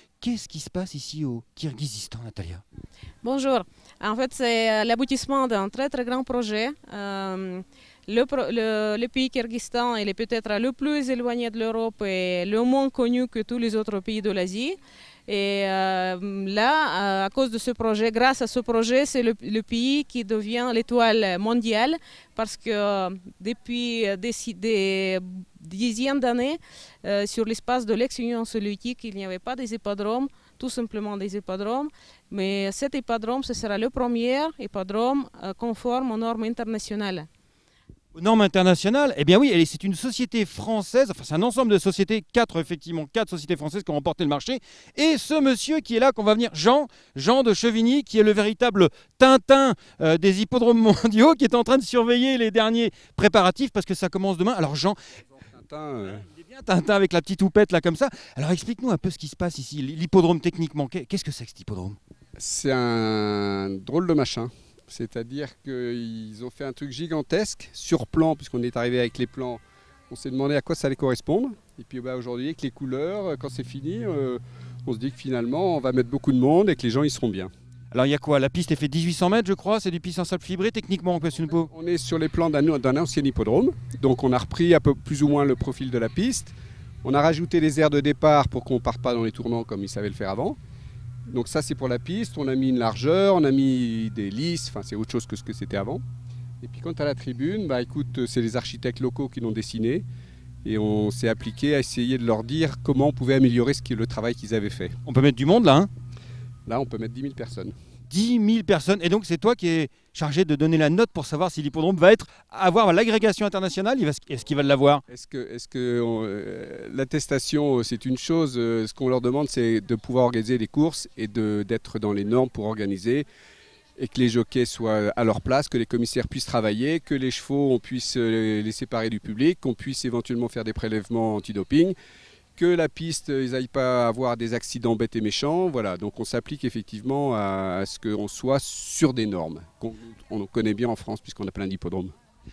Qu'est-ce qui se passe ici au Kirghizistan, Natalia? Bonjour. En fait, c'est euh, l'aboutissement d'un très très grand projet. Euh, le, pays Kyrgyzstan est peut-être le plus éloigné de l'Europe et le moins connu que tous les autres pays de l'Asie. Et euh, là, à cause de ce projet, grâce à ce projet, c'est le, pays qui devient l'étoile mondiale parce que euh, depuis des, des dizaines d'années, euh, sur l'espace de l'ex-Union soviétique, il n'y avait pas des hippodromes, tout simplement des hippodromes. Mais cet hippodrome, ce sera le premier hippodrome euh, conforme aux normes internationales. Aux normes internationales, eh bien oui, c'est une société française, enfin c'est un ensemble de sociétés, quatre effectivement, quatre sociétés françaises qui ont remporté le marché. Et ce monsieur qui est là, qu'on va venir, Jean, Jean de Chevigny, qui est le véritable Tintin euh, des hippodromes mondiaux, qui est en train de surveiller les derniers préparatifs parce que ça commence demain. Alors Jean, euh. il est bien Tintin avec la petite houppette là comme ça. Alors explique-nous un peu ce qui se passe ici, l'hippodrome techniquement. Qu'est-ce que c'est que cet hippodrome? C'est un drôle de machin. C'est-à-dire qu'ils ont fait un truc gigantesque sur plan, puisqu'on est arrivé avec les plans. On s'est demandé à quoi ça allait correspondre. Et puis bah, aujourd'hui, avec les couleurs, quand c'est fini, euh, on se dit que finalement, on va mettre beaucoup de monde et que les gens y seront bien. Alors il y a quoi? La piste est fait 1800 mètres, je crois. C'est du piste en sable fibré techniquement. Quoi, on est sur les plans d'un ancien hippodrome. Donc on a repris un peu plus ou moins le profil de la piste. On a rajouté des aires de départ pour qu'on ne parte pas dans les tournants comme ils savaient le faire avant. Donc ça c'est pour la piste, on a mis une largeur, on a mis des lisses, enfin c'est autre chose que ce que c'était avant. Et puis quant à la tribune, bah écoute, c'est les architectes locaux qui l'ont dessiné et on s'est appliqué à essayer de leur dire comment on pouvait améliorer ce qui, le travail qu'ils avaient fait. On peut mettre du monde là hein? Là on peut mettre 10 000 personnes. 10 000 personnes. Et donc, c'est toi qui es chargé de donner la note pour savoir si l'hippodrome va être, avoir l'agrégation internationale. Est-ce qu'il va l'avoir? Est-ce que, euh, l'attestation, c'est une chose euh, Ce qu'on leur demande, c'est de pouvoir organiser les courses et d'être dans les normes pour organiser et que les jockeys soient à leur place, que les commissaires puissent travailler, que les chevaux, on puisse euh, les séparer du public, qu'on puisse éventuellement faire des prélèvements antidoping que la piste, ils n'aillent pas avoir des accidents bêtes et méchants. Voilà, donc on s'applique effectivement à, ce qu'on soit sur des normes qu'on on connaît bien en France puisqu'on a plein d'hippodromes.